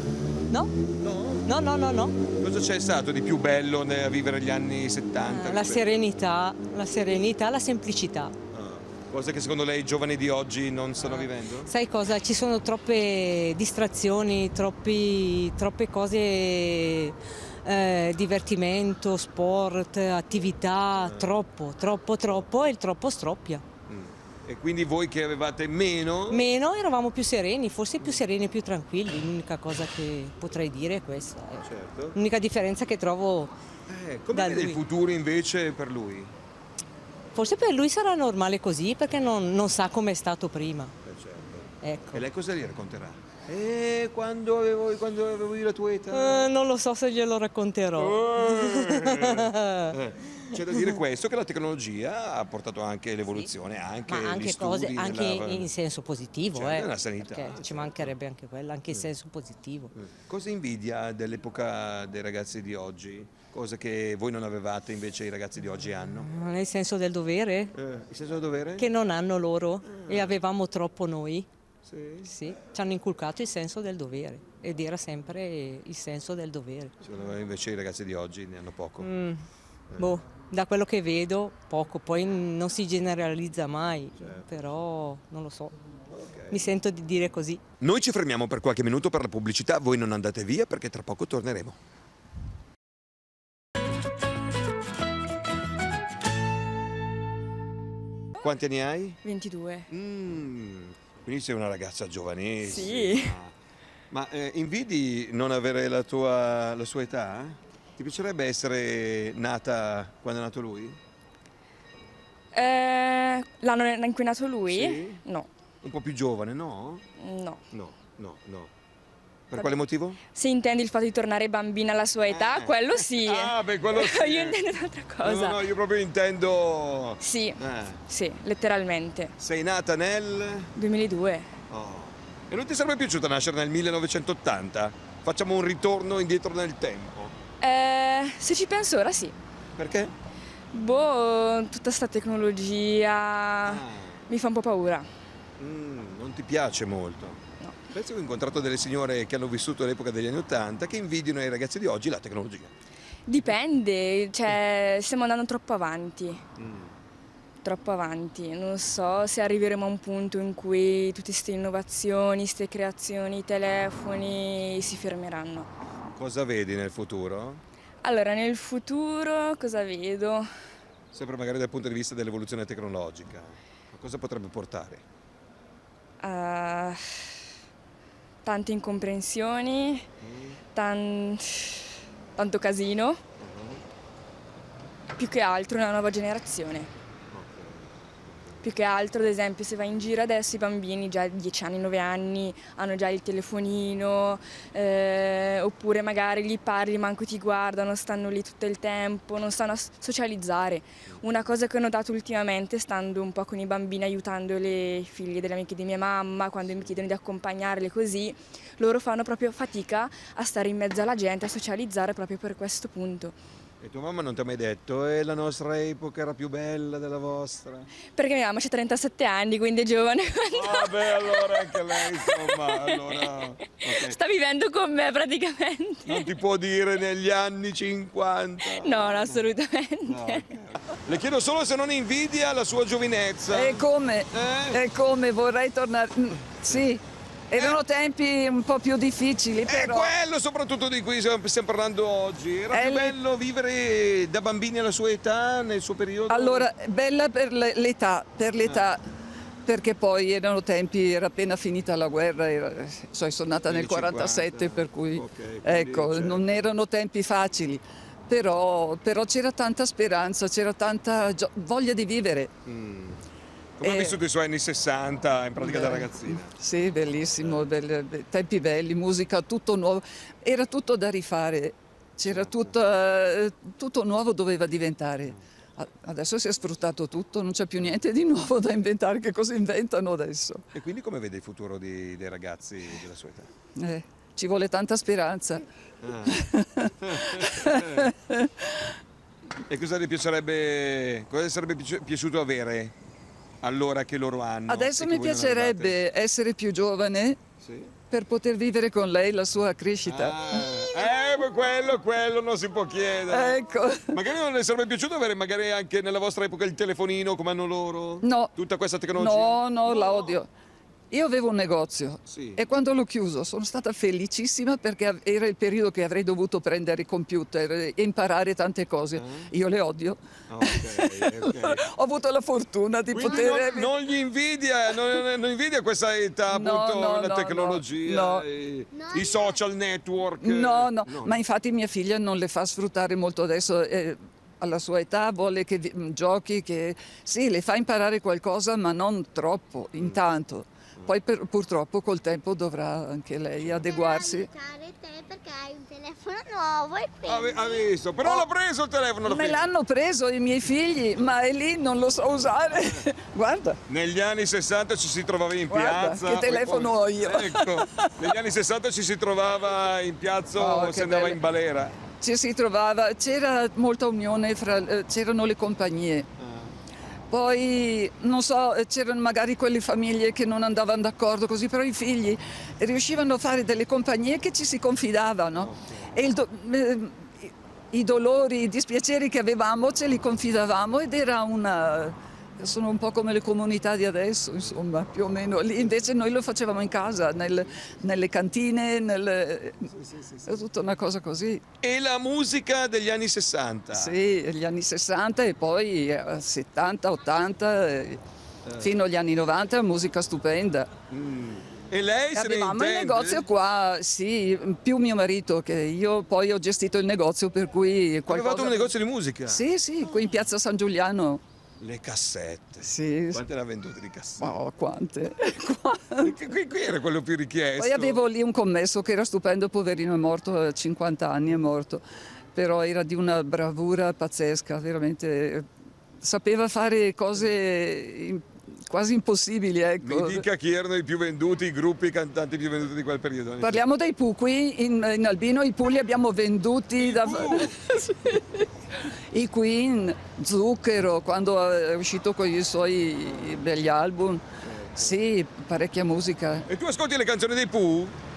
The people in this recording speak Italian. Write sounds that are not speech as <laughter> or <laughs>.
No? No, no, no, no. Cosa c'è stato di più bello nel vivere gli anni 70? La serenità, la serenità, la semplicità. Cosa che secondo lei i giovani di oggi non stanno vivendo? Sai cosa? Ci sono troppe distrazioni, troppi- troppe cose, eh, divertimento, sport, attività, troppo, troppo, troppo e il troppo stroppia. E quindi voi che avevate meno? Meno eravamo più sereni, forse più sereni e più tranquilli, l'unica cosa che potrei dire è questa. eh. Certo. L'unica differenza che trovo Eh, come vede il lui. futuro invece per lui? Forse per lui sarà normale così perché non, non sa com'è stato prima. Eh, certo. Ecco. E lei cosa gli racconterà? Eh, quando avevo, quando avevo io la tua età? Eh, non lo so se glielo racconterò. <laughs> Eh, C'è da dire questo, che la tecnologia ha portato anche l'evoluzione, anche, Ma anche studi cose, anche nella- in senso positivo, Certo, eh, nella sanità, ci mancherebbe anche quello, anche in senso positivo. Cosa invidia dell'epoca dei ragazzi di oggi? Cose che voi non avevate invece i ragazzi di oggi hanno? Ma Nel senso del dovere? Eh, il senso del dovere? Che non hanno loro e avevamo troppo noi. Sì. Sì, ci hanno inculcato il senso del dovere ed era sempre il senso del dovere. Secondo me invece i ragazzi di oggi ne hanno poco. Mm, boh, da quello che vedo, poco, poi non si generalizza mai, però non lo so. Mi sento di dire così. Noi ci fermiamo per qualche minuto per la pubblicità, voi non andate via perché tra poco torneremo. Quanti anni hai? 22. Mm, quindi sei una ragazza giovanissima. Sì. Ma eh, invidi non avere la tua la sua età? Ti piacerebbe essere nata quando è nato lui? Eh, l'anno in cui è nato lui? Sì? No, Un po' più giovane, no? no. No, no, no. Per quale motivo? Se intendi il fatto di tornare bambina alla sua età, quello sì. Ah, beh, quello <laughs> sì. Io intendo un'altra cosa. No, no, io proprio intendo... Sì, Eh. sì, letteralmente. Sei nata nel... 2002. Oh. E non ti sarebbe piaciuto nascere nel 1980? Facciamo un ritorno indietro nel tempo. Eh, se ci penso ora sì. Perché? Boh, tutta sta tecnologia mi fa un po' paura. Mm, non ti piace molto? No. Penso che ho incontrato delle signore che hanno vissuto l'epoca degli anni 80 che invidiano ai ragazzi di oggi la tecnologia. Dipende, cioè stiamo andando troppo avanti. Mm. Troppo avanti, non so se arriveremo a un punto in cui tutte queste innovazioni, queste creazioni, i telefoni si fermeranno. Cosa vedi nel futuro? Allora, nel futuro cosa vedo? Sempre magari dal punto di vista dell'evoluzione tecnologica. Ma cosa potrebbe portare? Uh, tante incomprensioni, tan- tanto casino, più che altro una nuova generazione. Più che altro, ad esempio, se vai in giro adesso i bambini già 10 anni, 9 anni hanno già il telefonino, eh, oppure magari gli parli, manco ti guardano, stanno lì tutto il tempo, non sanno socializzare. Una cosa che ho notato ultimamente, stando un po' con i bambini, aiutando le figlie delle amiche di mia mamma, quando mi chiedono di accompagnarle così, loro fanno proprio fatica a stare in mezzo alla gente, a socializzare proprio per questo punto. E tua mamma non ti ha mai detto, eh, la nostra epoca era più bella della vostra? Perché mia mamma ha 37 anni, quindi è giovane. Vabbè, allora anche lei, insomma, allora... ok. Sta vivendo con me praticamente. Non ti può dire negli anni 50. No, no, assolutamente. Le chiedo solo se non invidia la sua giovinezza. E come? E come vorrei tornare? Mm, Sì, erano tempi un po' più difficili, È però. quello soprattutto di cui stiamo parlando oggi. Era È bello vivere da bambini alla sua età, nel suo periodo? Allora, bella per le- l'età, per l'età. Perché poi erano tempi, era appena finita la guerra, era- cioè sono nata nel Quindi 47, per cui quindi ecco, c'è- non erano tempi facili, però, però c'era tanta speranza, c'era tanta voglia di vivere. Come ha Eh, vissuto i suoi anni 60 in pratica da Beh, ragazzina? Sì, bellissimo, belle- be- tempi belli, musica, tutto nuovo. Era tutto da rifare, c'era tutto, eh, tutto nuovo doveva diventare. Adesso si è sfruttato tutto, non c'è più niente di nuovo da inventare, che cosa inventano adesso? E quindi come vede il futuro di- dei ragazzi della sua età? Eh, ci vuole tanta speranza. <laughs> E cosa le piacerebbe, cosa le sarebbe piaci- piaciuto avere allora che loro hanno? Adesso mi piacerebbe essere più giovane Sì. per poter vivere con lei la sua crescita. Eh, ma quello, quello non si può chiedere. Ecco. Magari non le sarebbe piaciuto avere magari anche nella vostra epoca il telefonino come hanno loro? No. Tutta questa tecnologia? No, no, la odio. Io avevo un negozio Sì. e quando l'ho chiuso sono stata felicissima perché era il periodo che avrei dovuto prendere il computer e imparare tante cose. Io le odio. Ah, ok, ok. <laughs> Ho avuto la fortuna di Quindi poter... non, non gli invidia, non, non invidia questa età, No, appunto, no, la no, tecnologia, no. i, i social network. No, no, ma infatti mia figlia non le fa sfruttare molto adesso. eh, alla sua età vuole che mm, giochi, che sì, le fa imparare qualcosa, ma non troppo, intanto. Poi per- purtroppo col tempo dovrà anche lei adeguarsi. perché hai un telefono nuovo e Ha, ha visto, però l'ha preso il telefono. Me l'hanno preso i miei figli, ma è lì, non lo so usare. <laughs> Guarda, Negli anni 60 ci si trovava in Guarda, piazza. che telefono ho io. Ecco, negli anni 60 ci si trovava in piazza Oh, o si andava bello. in balera. ci si trovava, c'era molta unione, fra, eh, c'erano le compagnie. Poi, non so, c'erano magari quelle famiglie che non andavano d'accordo così, però i figli riuscivano a fare delle compagnie che ci si confidavano. E do- eh, i dolori, i dispiaceri che avevamo ce li confidavamo ed era una... Sono un po' come le comunità di adesso, insomma, più o meno. Lì invece noi lo facevamo in casa, nel- nelle cantine, nelle... è tutta una cosa così. E la musica degli anni 60. Sì, gli anni 60 e poi eh, 70, 80, eh, fino agli anni 90, musica stupenda. E lei E se avevamo il negozio qua, sì, più mio marito che io, poi ho gestito il negozio per cui... Avevate un negozio di musica? Sì, sì, qui in piazza San Giuliano. Le cassette. Sì. Quante ne ha vendute di cassette? Oh, quante. <laughs> Qui, qui- qui era quello più richiesto. Poi avevo lì un commesso che era stupendo, poverino, è morto a 50 anni, è morto, però era di una bravura pazzesca, veramente sapeva fare cose in- quasi impossibili, ecco. Mi dica chi erano i più venduti, i gruppi i cantanti più venduti di quel periodo. Parliamo dei Pooh, qui in, in Albino i Pooh li abbiamo venduti da... <laughs> Sì. I Queen, Zucchero, quando è uscito con i suoi begli album, sì, parecchia musica. E tu ascolti le canzoni dei Pooh?